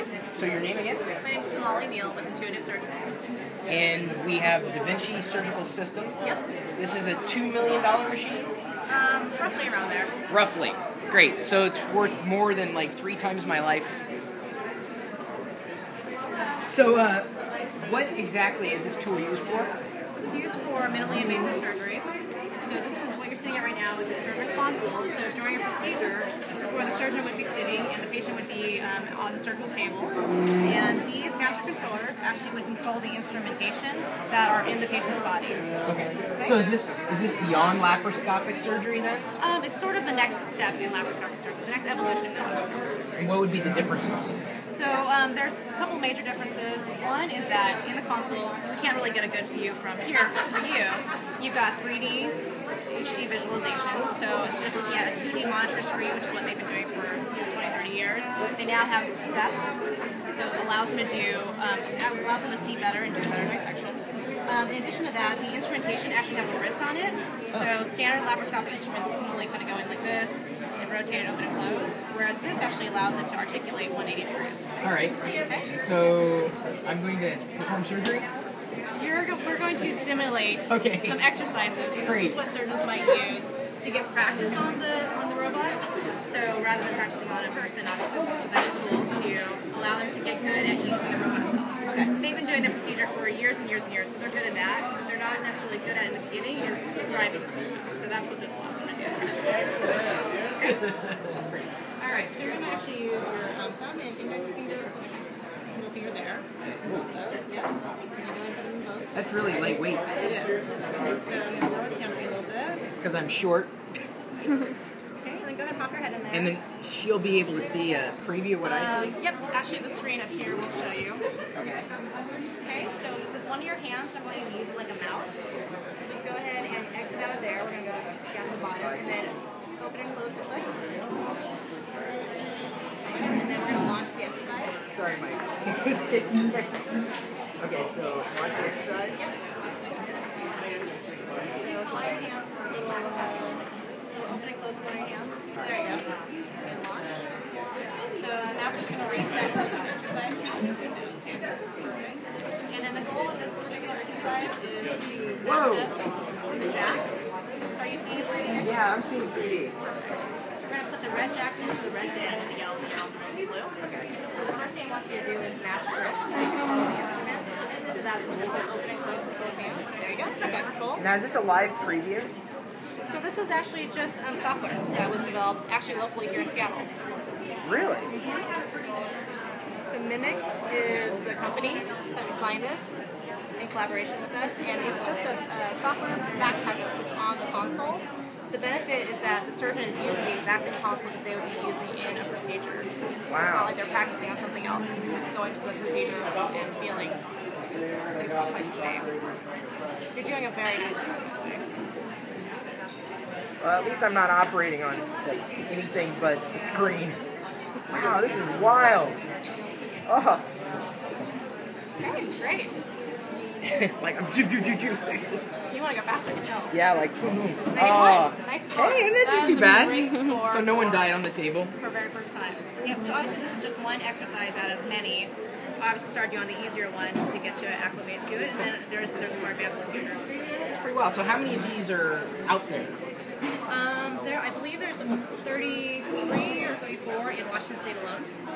So your name again? My name is Somali Neal with Intuitive Surgical. And we have the Da Vinci surgical system. Yep. This is a $2 million machine? Um, roughly around there. Roughly. Great. So it's worth more than like three times my life. So, uh, what exactly is this tool used for? So it's used for minimally invasive surgeries. So this is what you're sitting at right now is a surgeon console. So during a procedure, this is where the surgeon would be sitting and the patient would be um, on the surgical table. And these master controllers actually would control the instrumentation that are in the patient's body. Okay. So is this is this beyond laparoscopic surgery then? Um, it's sort of the next step in laparoscopic surgery, the next evolution in laparoscopic surgery. And what would be the differences? So um, there's a couple major differences. One is that in the console, we can't really get a good view from here. For you, got 3D HD visualization. So instead of looking at a 2D monitor screen, which is what they've been doing for 20, 30 years, they now have depth. So it allows them to do, um, allows them to see better and do better dissection. Um, in addition to that, the instrumentation actually has a wrist on it. So standard laparoscopic instruments normally kind of go in like this and rotate it open and close, whereas this actually allows it to articulate 180 degrees. All right. Okay. So I'm going to perform surgery. You're, we're going to simulate Okay. some exercises. And Great. this is what surgeons might use to get practice on the on the robot. So rather than practicing on a person, obviously this is a nice tool to allow them to get good at using the robot itself. Okay. They've been doing the procedure for years and years and years, so they're good at that. What they're not necessarily good at in the beginning is driving the system. So that's what this allows them to do. All right, so you're going to actually use your um, thumb and index finger, or second middle finger there. Those, yeah. That's really lightweight It is. So I'm going to lower it down for you a little bit. because I'm short, Okay, and then go ahead and pop your head in there. and then she'll be able to see a preview of what I see. Um, yep, actually the screen up here will show you. Okay. Okay, so with one of your hands, I'm going to use it like a mouse. So just go ahead and exit out of there. We're going to go down to the bottom and then open and close to click. And then we're going to launch the exercise. Sorry, Mike. so watch the exercise. So hold your hands just a little, little open and close with one of your hands. There you go. And launch. So now we're just going to reset this exercise. And then the goal of this particular exercise is to Whoa. match up the jacks. So are you seeing 3D? Yeah, I'm seeing 3D. So we're going to put the red jacks into the red band and the yellow, the yellow, and the blue. Okay. So the first thing he wants you to do is match grips to take control of the instruments. So that's a simple open and close with both hands. There you go. Control. Now, is this a live preview? So this is actually just um, software that was developed actually locally here in Seattle. Really? So Mimic is the company that designed this in collaboration with us, and it's just a, a software backpack that sits on the console. The benefit is that the surgeon is using the exact same console that they would be using in a procedure. So it's not like they're practicing on something else and going to the procedure and feeling it's quite same. You're doing a very nice job. Well, at least I'm not operating on like, anything but the screen. Wow, this is wild. Oh, Okay, great. like choo choo choo choo. You want to go faster, can tell. Yeah, like boom boom. 91. Oh. Nice score. Hey, I didn't do too bad. So no one died on the table. for very first time. Yep. So obviously this is just one exercise out of many. Obviously started you on the easier one just to get you acclimated to it, and then there's there's more advanced procedures. It's pretty wild. So how many of these are out there? Um, there I believe there's 33 or 34 in Washington State alone.